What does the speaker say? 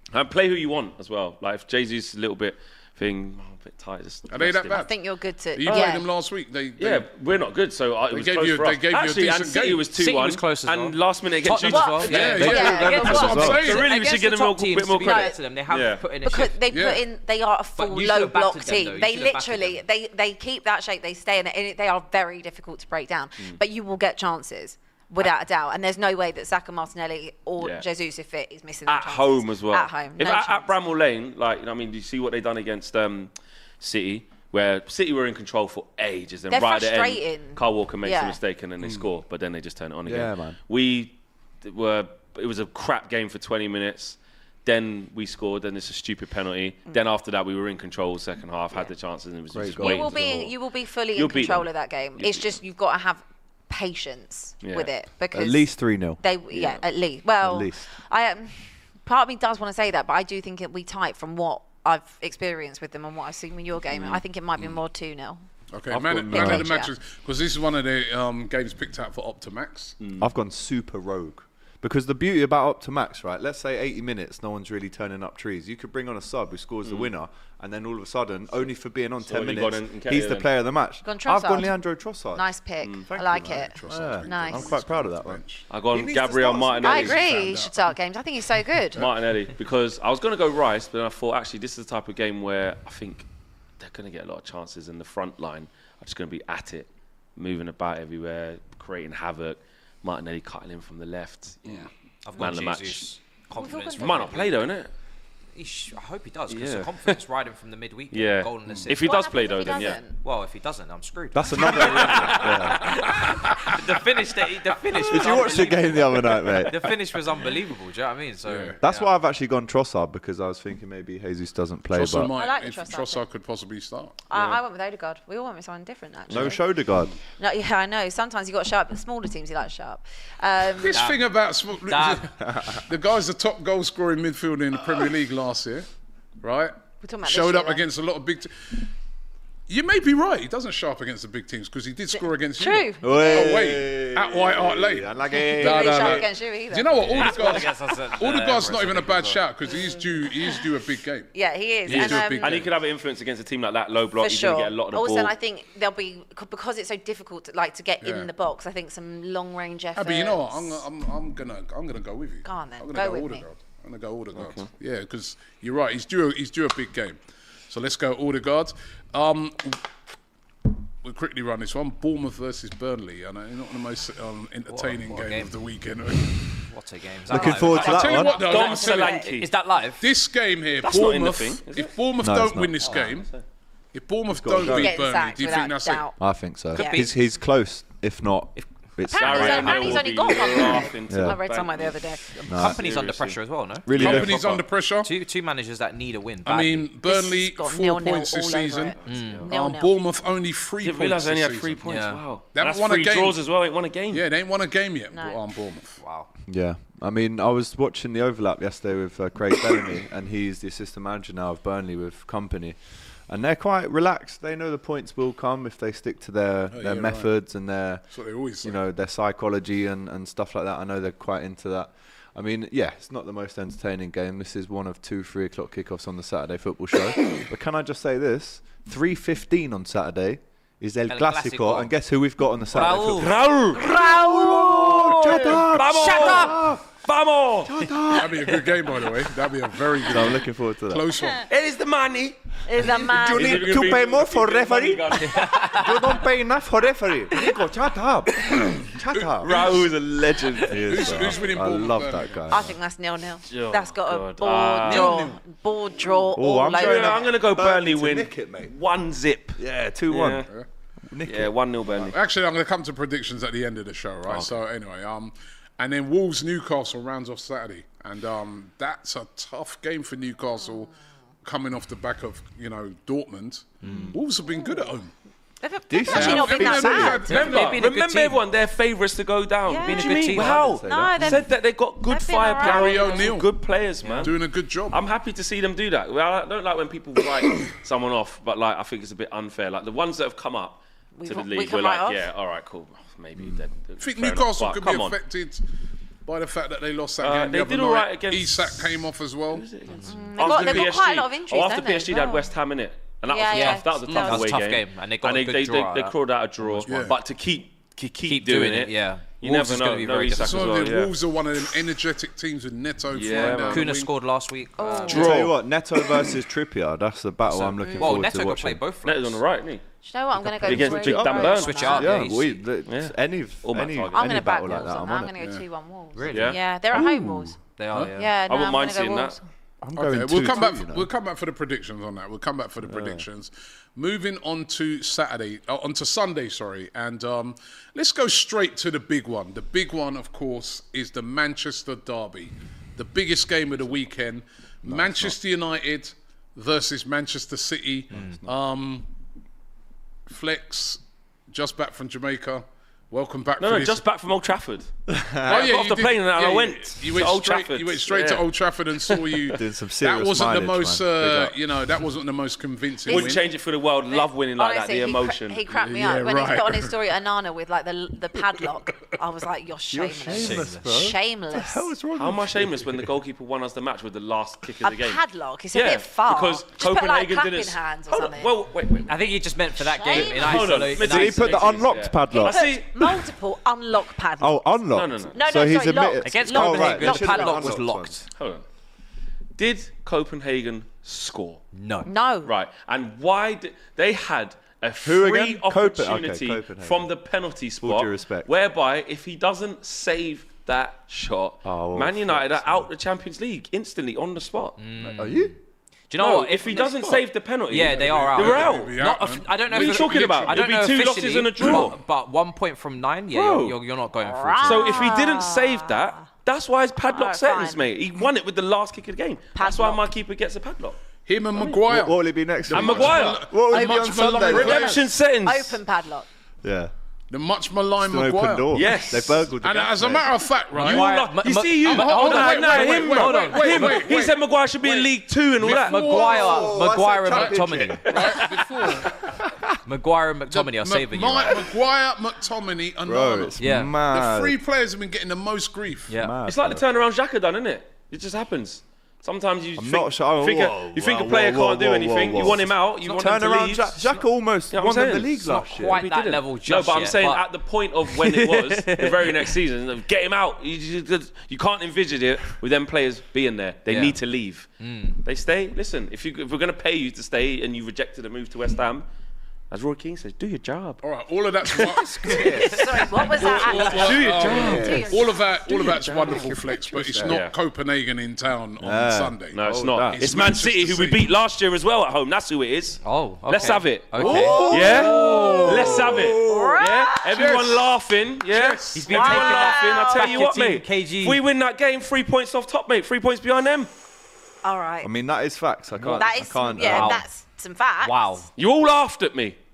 And play who you want as well. Like if Jay Z's little bit thing, oh, a bit tight. Just Are they that rest him. bad? I think you're good to. You yeah. played them last week. They, they Yeah, we're not good. So I, it They was gave close you- for they us. gave you a Actually, decent and City game. was two City one, was close as and well. last minute against Tottenham Newcastle. as well. Yeah, They- yeah. they- Yeah, they- yeah, they- that's what I'm they- saying. they- Really, we against should give the them a top bit teams more to be fair credit. to them. They have Yeah. put in a because shift. they Yeah. put in they are a full you should low have battered block them, though. team You they should have battered literally them. they they keep that shape they stay in it and it- they are very difficult to break down but you will get chances without a doubt and there's no way that Saka Martinelli or Yeah. Jesus if fit is missing them at chances. home as well. at home If no at, chance. at Bramall Lane, like you know, what I mean, do you see what they done against um, City, where City were in control for ages, and They're right at the frustrating. end, Carl Walker makes a Yeah. mistake and then Hmm. they score, but then they just turn it on again. Yeah, man. We d- were. It was a crap game for 20 minutes. Then we scored. Then it's a stupid penalty. Hmm. Then after that, we were in control second half, had the chances, and it was just goal. waiting you will for the be ball. you will be fully You'll in beat them. control of that game You'll it's beat just you've got to have patience Yeah. with it because At least 3 0. They, yeah, at least. Well, least. I um, part of me does want to say that, but I do think it'll be tight from what I've experienced with them and what I've seen with your Mm-hmm. game. I think it might Mm. be more two 0 Okay, man, man no of the idea. matches because this is one of the um, games picked out for Optimax. I've gone super rogue. Because the beauty about Optimax, right? Let's say 80 minutes, no one's really turning up trees. You could bring on a sub who scores the winner, and then all of a sudden, only for being on 10 what have you got minutes, in- in Ketia he's the then? player of the match. Gone I've gone Trossard. Leandro Trossard. Nice pick. Mm. Thank I you, like man. it. Yeah, Nice. I'm quite proud of that one. I got He on needs to Gabriel start some- Martinelli. I Martinelli's agree. found You out. should start games. I think he's so good. Martinelli because I was going to go Rice, but then I thought actually this is the type of game where I think they're going to get a lot of chances, and the front line are just going to be at it, moving about everywhere, creating havoc. Martinelli cutting in from the left. Yeah, I've man got of the match. Jesus. Confidence. Might not play though, innit? He sh- I hope he does because Yeah. the confidence riding from the midweek. Yeah. Goal and assist. If he What does happens play if though, he then yeah. doesn't? well, if he doesn't, I'm screwed. That's another. the finish. That he, the finish. Did was you watch the unbelievable. game the other night, mate? The finish was unbelievable. Do you know what I mean? So That's yeah. why I've actually gone Trossard because I was thinking maybe Jesus doesn't play, Trossard but might, I like the if Trossard Trossard could possibly start. I, I went with Odegaard. We all went with someone different, actually. no Shodegaard. No, yeah, I know. Sometimes you got sharp, but smaller teams you like sharp. Um, This thing about sm- Damn. the guy's the top goal scorer in midfield in the Premier League last year, right? talking about this Showed year, up though. against a lot of big. Te- you may be right. He doesn't show up against the big teams because he did score against you. True. Oh wait, at White Hart Lane. Unlucky. No, really no, sharp no. against you either. Do you know what? All the guys, guess that's it. all the Uh, guys, Everest, I not even a think, bad as shout because he's due. He's due a big game. Yeah, he is. He is and, a big um, And he could have an influence against a team like that, low block. for he's sure. going to get a lot of the also, ball. and I think there'll be c- because it's so difficult, to, like to get Yeah. in the box. I think some long range Ah, effort. but you know what? I'm, I'm, I'm gonna I'm gonna go with you. Go on then. I'm gonna Go go, with all the me. guard. I'm gonna go all the guard. Yeah, because you're right. He's due he's due a big game. So let's go all the guards. Um, we'll quickly run this one. Bournemouth versus Burnley. And uh, not the most um, entertaining what a game, game. of the weekend. What a game. Is that Looking live? forward to I tell you that one. what though. Dom I'll tell you- Solanke. Is that live? This game here, That's not in the Bournemouth. thing, is if Bournemouth No, it's don't not. win Oh, this game, if Bournemouth got to don't go. beat Getting Burnley, sacked do you without think that's Ah, doubt. I think so. Could be. He's, he's close, if not. It's Apparently he's Darren only- Hill he's will only be got one. laughing to Yeah. the I read bank. somewhere the other day. Company's under Seriously. pressure as well, no? it? really look- Company's under pressure. Two two managers that need a win. I badly. mean, Burnley got four nil-nil points this all over season. it. Mm. Um, Nil-nil. Bournemouth only 3 Didn't points. realise they only this had three season. points. Yeah. Wow. They haven't That's won a three game. draws as well. Ain't won a game. Yeah, they ain't won a game yet. Um, Bournemouth. wow. Yeah, I mean, I was watching the overlap yesterday with uh, Craig Bellamy, and he's the assistant manager now of Burnley with Company, and they're quite relaxed. They know the points will come if they stick to their, Oh, yeah, their right. methods and their That's what they always say. you know their psychology and, and stuff like that. I know they're quite into that. I mean, yeah, it's not the most entertaining game. This is one of two three o'clock kickoffs on the Saturday football show. but can I just say this? Three fifteen on Saturday is El, El Clasico, Clasico. and guess who we've got on the Saturday? football- Raul. Oh, shut up! Shut up! Vamos! That'd be a good game, by the way. That'd be a very good So I'm game. looking forward to that. Close one. Here's the money. Is a man. need to pay more for referee. you don't pay enough for referee. Nico, shut up. shut up. Raul's a legend. Who's- bro. who's winning I Bournemouth love Burnley? that guy. I think that's nil nil. Oh, that's got a God. board Ah. draw. Board draw. all I'm over. going- I'm going to go Burnley to win. nick it, mate. One zip. yeah, 2 1. Yeah. Yeah, one 0 Burnley. Actually, I'm going to come to predictions at the end of the show, right? So anyway, um, and then Wolves Newcastle rounds off Saturday, and um, that's a tough game for Oh. Newcastle, coming off the back of you know Dortmund. Wolves have been good at home. They've actually not been that bad. Remember, remember everyone, their favourites to go down. Yeah. What Been a do you good mean? team. How? No, I didn't say that. said that they got good They've been all right. firepower. Gary and O'Neill. Good players, man. Doing a good job. I'm happy to see them do that. Well, I don't like when people write someone off, but like I think it's a bit unfair. Like the ones that have come up We to the can- we league, can we're write like, off. yeah, all right, cool. Maybe they're. I think Newcastle could be affected by the fact that they lost that Uh, game. the they other did night. all right against- Isak came off as well. They got- they got quite a lot of injuries, Oh, after don't they, PSG, as they had well? West Ham in it, and that Yeah, was a yeah. tough. That was a That tough was a away tough game, and they got a good they, draw out They, of that. crawled out a draw, Yeah. but to keep keep, keep doing doing, it, it, yeah. You Wolves is never gonna know. be No very Isak as Some of well. the yeah. Wolves are one of them energetic teams with Neto. flying down the Kuna wing. scored last week. Oh. Uh, Tell you what, Neto versus Trippier. That's the battle I'm looking well, forward Neto to could watching. play both. Neto's on the right, isn't he? Do you know what? I'm going to go Against three. Big Dan Burn. Switch up, Yeah, yeah, we, the, Yeah. any f- All my any, targets. I'm any going to back battle like Wolves that, on I'm that. I'm going on to it. go 2 1 Wolves. Really? Yeah. Yeah, they're at home Wolves. They are. Yeah, Yeah. no, wouldn't I'm mind gonna go seeing that. Wolves. I'm Okay, going we'll two, come back. two, For, you know. We'll come back for the predictions on that. We'll come back for the predictions. Moving on to Saturday, uh, on to Sunday, sorry, and um, let's go straight to the big one. The big one, of course, is the Manchester derby, the biggest game of the weekend. Manchester United versus Manchester Mm. City. um, Flex, just back from Jamaica. Welcome back. No, for no, this- just back from Old Trafford. oh, yeah, off you the did- plane and yeah, I you- went You went to Old straight, Trafford. You went straight to Yeah. Old Trafford and saw you. Doing some serious That wasn't the mileage, most, man. uh, Big up. you know, that wasn't the most convincing. Wouldn't win. change it for the world. Love winning like Honestly, that. The he cra- emotion. He, cracked me Yeah, up when he right. put on his story at Anana with like the the padlock. I was like, "You're shameless, shameless, bro. Shameless. How am I shameless when the goalkeeper won us the match with the last kick a of the game? padlock. It's a bit far. Because Just put, like, Copenhagen clapping didn't. s- hands or Hold on, something. Well, wait, wait. I think he just meant for that Shame. game. In Hold on, isolation. Mitzi, Did he put the Mitzi, unlocked yeah. padlock? I see. multiple unlock Oh, padlocks. unlocked. No, no, no. No, no, so he's sorry, admitted locked. Against Oh, Copenhagen, right, they the locked should have padlock was unlocked locked. Hold on. Did Copenhagen score? No. Oh. no, Right. And why did they had a Who free again? Copen- okay, opportunity Copenhagen. from the penalty spot? due respect. Whereby, if he doesn't save that shot, Oh, well, Man United are fuck's out the Champions League instantly on the spot. one. Are you? Mm. Do you know No, what? if he doesn't save the penalty, yeah, they are out. They're out. They'll be Not out, of- man. I don't know. What are if you it- talking about? I don't It'll know be two officially, losses and a draw. But, but one point from nine. Yeah, Bro. you're, you're not going for Right. it. So if he didn't save Ah. that, that's why his padlock Alright, sentence, fine. mate. He won it with the last kick of the game. That's why Padlock. my keeper gets a padlock. Him and Maguire. What will it be next And week? Maguire. What will it be Much on maligned Sunday? Redemption. Redemption sentence. open padlock. Yeah. the much maligned It's an open Maguire. door. Yes. They burgled the And gas, as a mate. matter of fact, You, right? Maguire- lot- Ma- you Ma- see you. Ma- hold hold on, on, wait, no, wait, him, wait, hold wait, on. wait, him. wait, he wait. said Maguire should be in League Two and all that. Maguire, Whoa, that's Maguire and a championship. McTominay. Right before Maguire and McTominay are Ma- saving you. Ma- Right? Maguire, McTominey, and Bro, Nana. it's Yeah. mad. The three players have been getting the most grief. Yeah. mad, It's like the bro. turnaround Xhaka done, isn't it? It just happens. Sometimes you think, not sure- think a- whoa, you think whoa, a player whoa, can't do whoa, anything. whoa, You whoa. want him out. You It's want not him to turnaround. leave. Jack- Jack almost You know won what I'm them the saying? league It's not last year. quite He that didn't. level No, just but I'm yet, saying but- at the point of when it was, the very next season, get him out. You, just- you can't envisage it with them players being there. They Yeah. Hmm. need to leave. They stay. Listen, if, you, if we're going to pay you to stay and you rejected a move to West Ham, as Roy Keane says, do your job. Oh, All right, all of that's wonderful. Sorry, what was that? Alex? Do Do your your job. um, All of that, all of that's wonderful flex, but it's not Yeah. Copenhagen in town on Sunday. No, it's Oh, not. that- It's, It's Man Manchester City who we City. beat last year as well at home. That's who it is. Oh, okay. Let's have it. Okay. Yeah? Let's have it. Yeah? Everyone Yes. laughing. Yeah? Yes. He's been Everyone taken back- laughing. I tell back you your what, team, mate. KG. If we win that game, three points off top, mate. Three points behind them. All right. I mean, that is facts. I can't. that is, I can't. yeah, uh, that's some facts. Wow. You all laughed at me.